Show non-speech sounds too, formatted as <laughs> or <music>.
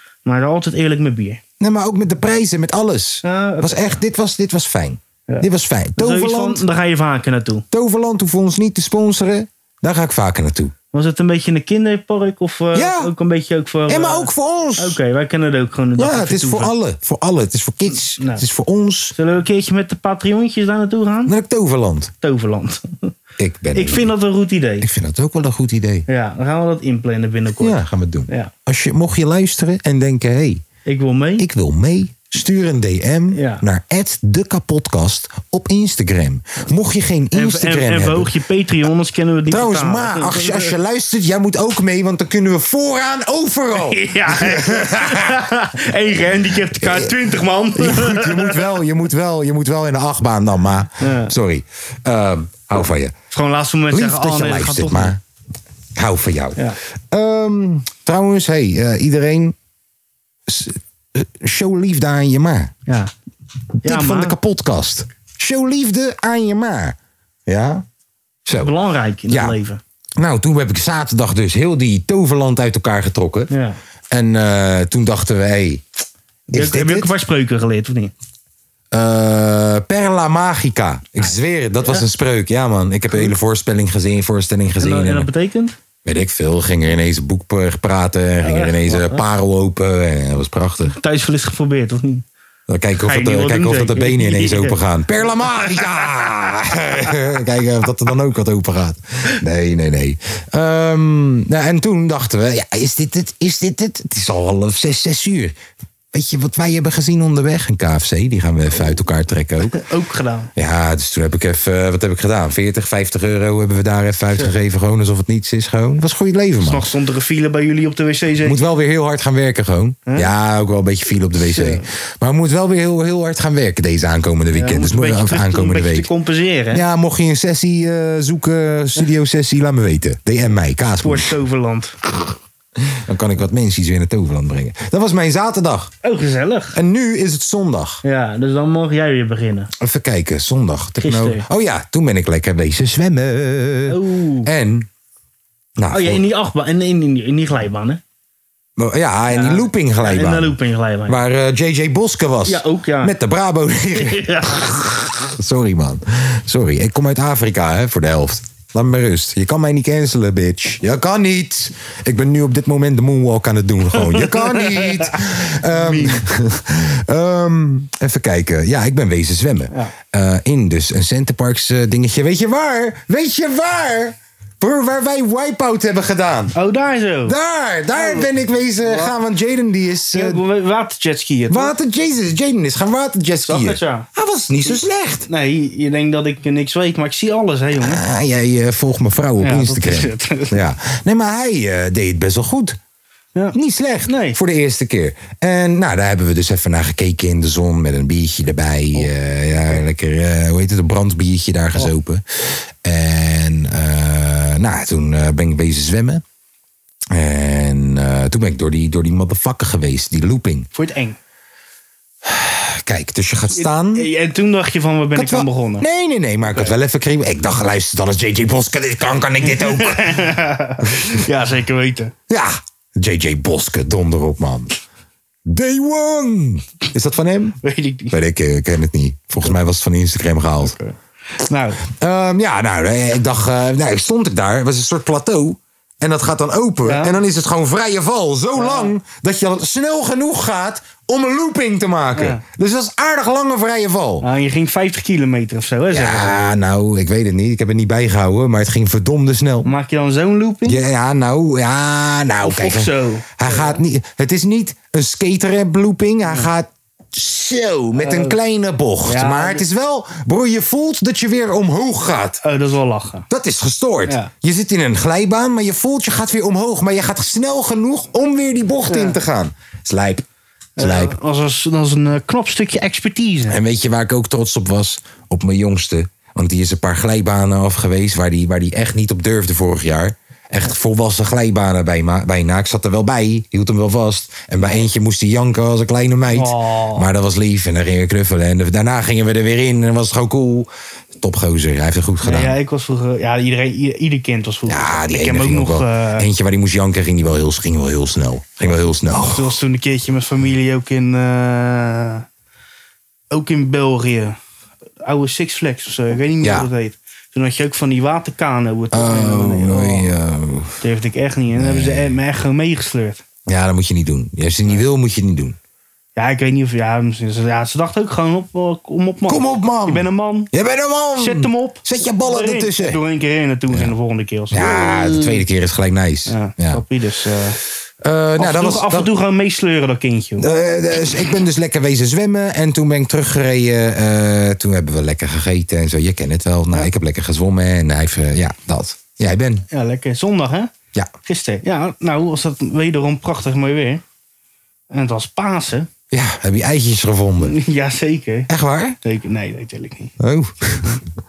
Maar altijd eerlijk met bier. Nee, maar ook met de prijzen, met alles. Ja, oké. Was echt, dit, was, dit was fijn. Ja. Dit was fijn. Zoiets Toverland, van, daar ga je vaker naartoe. Toverland hoeft ons niet te sponsoren. Daar ga ik vaker naartoe. Was het een beetje een kinderpark? Of eh, Ja. ook een beetje ook voor... En maar eh, ook voor ons. Oké, wij kennen het ook gewoon. een dag Ja, het even is voor toeven. allen. Voor allen. Het is voor kids. Nou. Het is voor ons. Zullen we een keertje met de Patreontjes daar naartoe gaan? Naar het Toverland. Toverland. <laughs> Ik, ben Ik vind dat een goed idee. ik vind dat ook wel een goed idee. Ja, dan gaan we dat inplannen binnenkort. Ja, gaan we het doen. Ja. Als je, mocht je luisteren en denken, hé, hey, Ik wil mee. ik wil mee. Stuur een DM Ja. naar de kapotkast op Instagram. Mocht je geen en, Instagram en, en hebben. verhoog je Patreon, anders kennen we het niet Trouwens, betalen. ma, als je, als je luistert, jij moet ook mee, want dan kunnen we vooraan <laughs> overal. <laughs> Ja. Eén gehandicapte kaart, 20 man. <laughs> Je moet, je moet wel, je moet wel, je moet wel in de achtbaan dan, ma. Ja. Sorry. Ehm, hou van je. Gewoon laatste moment Lief zeggen, dat oh je nee, dat gaat luistert, toch maar Ik hou van jou. Ja. Ehm, trouwens, hey, eh, iedereen. s- eh, Show liefde aan je ma. Ja. Tip Ja, van maar de kapotkast. Show liefde aan je ma. Ja? Zo. belangrijk in Ja. het leven. Nou, toen heb ik zaterdag dus heel die toverland uit elkaar getrokken. Ja. En eh, toen dachten we, hey, Heb is je- dit heb je ook een het? paar spreuken geleerd, of niet? Eh, Perla Magica. Ik zweer het, dat was een spreuk. Ja man, ik heb een hele voorspelling gezien, voorstelling En, gezien. dat- en dat En, betekent? weet ik veel, ging er ineens een boek per- praten. en Ging er ineens een parel open. En dat was prachtig. Thuis wel eens geprobeerd, of niet? Dan kijken of, Ga je het, eh, niet wel kijken doen, of dat de zeker? benen ineens Ja. open <laughs> gaan. Perla Magica! <laughs> kijken of dat er dan ook wat open gaat. Nee, nee, nee. Ehm, nou, en toen dachten we, ja, is dit het? Is dit het? Het is al half zes, zes uur. Weet je wat wij hebben gezien onderweg? Een KFC, die gaan we even uit elkaar trekken ook. Ook gedaan. Ja, dus toen heb ik even, eh, wat heb ik gedaan? 40, 50 euro hebben we daar even uitgegeven. Gewoon alsof het niets is. Gewoon. Het was goed leven, man. S'nachts stond er een file bij jullie op de wc. zeker? Moet wel weer heel hard gaan werken, gewoon. Ja, ook wel een beetje file op de wc. Zo. Maar we moeten wel weer heel, heel hard gaan werken deze aankomende Ja, weekend. om dus het moet beetje of terug- om aankomende een beetje week. te compenseren. Ja. Ja, mocht je een sessie eh, zoeken, studio-sessie, laat me weten. DM mij, Voor kaaspoort. het toverland. Dan kan ik wat mensen weer naar Toverland brengen. Dat was mijn zaterdag. Oh, gezellig. En nu is het zondag. Ja, dus dan mag jij weer beginnen. Even kijken, zondag. Techno. Gisteren. Oh. Oh ja, toen ben ik lekker bezig zwemmen. Oeh. En. Nou, Oh ja, voor- in die achtbaan. En in, in, die- in die glijbaan, hè? Oh, Ja, en die Ja. looping glijbaan. In de looping glijbaan. Waar eh, JJ Boske was. Ja, ook, ja. Met de <laughs> Brabo. Ja. Sorry man. Sorry, ik kom uit Afrika hè, voor de helft. Laat me rust. Je kan mij niet cancelen, bitch. Je kan niet. Ik ben nu op dit moment de moonwalk aan het doen. Gewoon. Je <laughs> kan niet. Ehm, <laughs> ehm, even kijken. Ja, ik ben wezen zwemmen. Eh, in dus een Centerparks eh, dingetje. Weet je waar? Weet je waar? Broer, waar wij wipeout hebben gedaan. Oh, daar zo. Daar, daar ben ik wezen gaan. Want Jaden die is eh, Ja, we- Waterjetskiën, toch? Water, Jezus, Jaden is gaan waterjetskiën. Zag het, ja. Hij was niet zo slecht. Nee, je denkt dat ik niks weet, maar ik zie alles, hè, jongen. Ah, jij eh, volgt mijn vrouw op Ja, dat Instagram. is het. <laughs> Ja. Nee, maar hij eh, deed het best wel goed. Ja. Niet slecht. Nee. Voor de eerste keer. En nou, daar hebben we dus even naar gekeken in de zon. Met een biertje erbij. Oh. Eh, ja, lekker, eh, hoe heet het, een brandbiertje daar gezopen. En eh, nou, toen eh, ben ik bezig zwemmen. En eh, toen ben ik door die, door die motherfucker geweest. Die looping. Voor het eng. Kijk, dus je gaat staan. En toen dacht je van, waar ben ik had aan wel- begonnen? Nee, nee, nee, maar ik had wel even kriebel. Ik dacht, luister, dan is JJ Boske dit kan, kan ik dit ook. <laughs> Ja, zeker weten. ja, JJ Boske, donder op, man. Day one! Is dat van hem? Weet ik niet. Weet ik, eh, ik ken het niet. Volgens mij was het van Instagram gehaald. Nou, Ehm, ja, nou, eh, ik dacht, eh, nou, ik stond ik daar. Het was een soort plateau. En dat gaat dan open. Ja. En dan is het gewoon vrije val. Zo lang dat je al snel genoeg gaat om een looping te maken. Ja. Dus dat is aardig lange vrije val. nou, je ging 50 kilometer of zo, hè, zeggen ze. Ja, nou, ik weet het niet. Ik heb het niet bijgehouden, maar het ging verdomde snel. Maak je dan zo'n looping? Ja, ja, nou, ja, nou, Mm. Of- kijk. of zo. Hij gaat niet, het is niet een skater blooping. Hij gaat zo, met een kleine bocht. Eh, Ja, maar het is wel, bro, je voelt dat je weer omhoog gaat. Oh, dat is wel lachen. Dat is gestoord. Ja. Je zit in een glijbaan, maar je voelt je gaat weer omhoog. Maar je gaat snel genoeg om weer die bocht in te gaan. Slijp. Slijp. Dat is, dat is een eh, knap stukje expertise. En weet je waar ik ook trots op was? Op mijn jongste. Want die is een paar glijbanen af geweest waar die, waar die echt niet op durfde vorig jaar. Echt volwassen glijbanen bij ma- bijna. Ik zat er wel bij, hield hem wel vast. En bij eentje moest hij janken als een kleine meid. Oh. Maar dat was lief en dan gingen we knuffelen. En daarna gingen we er weer in en dat was het gewoon cool. Topgozer, hij heeft het goed Ja, gedaan. Ja, ik was vroeger... Ja, iedereen, i- ieder kind was vroeger. die ik ene heb hem ook ging ook nog... wel. eh, Eentje waar die moest janken ging, die wel heel, ging wel heel snel. Ging wel heel snel. Toen was toen een keertje met familie ook in, eh, ook in België. Oude Six Flags of zo, ik weet niet meer Ja. hoe dat heet. Toen had je ook van die waterkano. het- Oh, nee, nee, ja. Dat durfde ik echt niet. En dan hebben ze e- me echt gewoon meegesleurd. oh. ja, dat moet je niet doen. Als je het niet wil, moet je het niet doen. Ja, ik weet niet of... Ja, misschien- ja ze dachten ook gewoon op, eh, kom op man. Kom op, man. Je bent een man. Je bent een man! Zet hem op. Zet je ballen Erin. ertussen. Door één keer in en toen ging de volgende keer. als- Ja, de tweede keer is gelijk nice. Ja, Ja. snap je? Dus eh, Eh, nou, af, en dat toe, was, af en dat- toe gewoon meesleuren dat kindje. joh. eh, dus ik ben dus lekker wezen zwemmen en toen ben ik teruggereden. eh, toen hebben we lekker gegeten en zo. Je kent het wel. Nou, ik heb lekker gezwommen en hij heeft, eh, ja, dat. Jij bent. Ja, lekker. Zondag hè? Ja. Gisteren. Ja, nou was dat wederom prachtig mooi weer. En het was Pasen. <laughs> Ja, heb je eitjes gevonden? Jazeker. Echt waar? Zeker. Nee, nee, natuurlijk niet. Oh.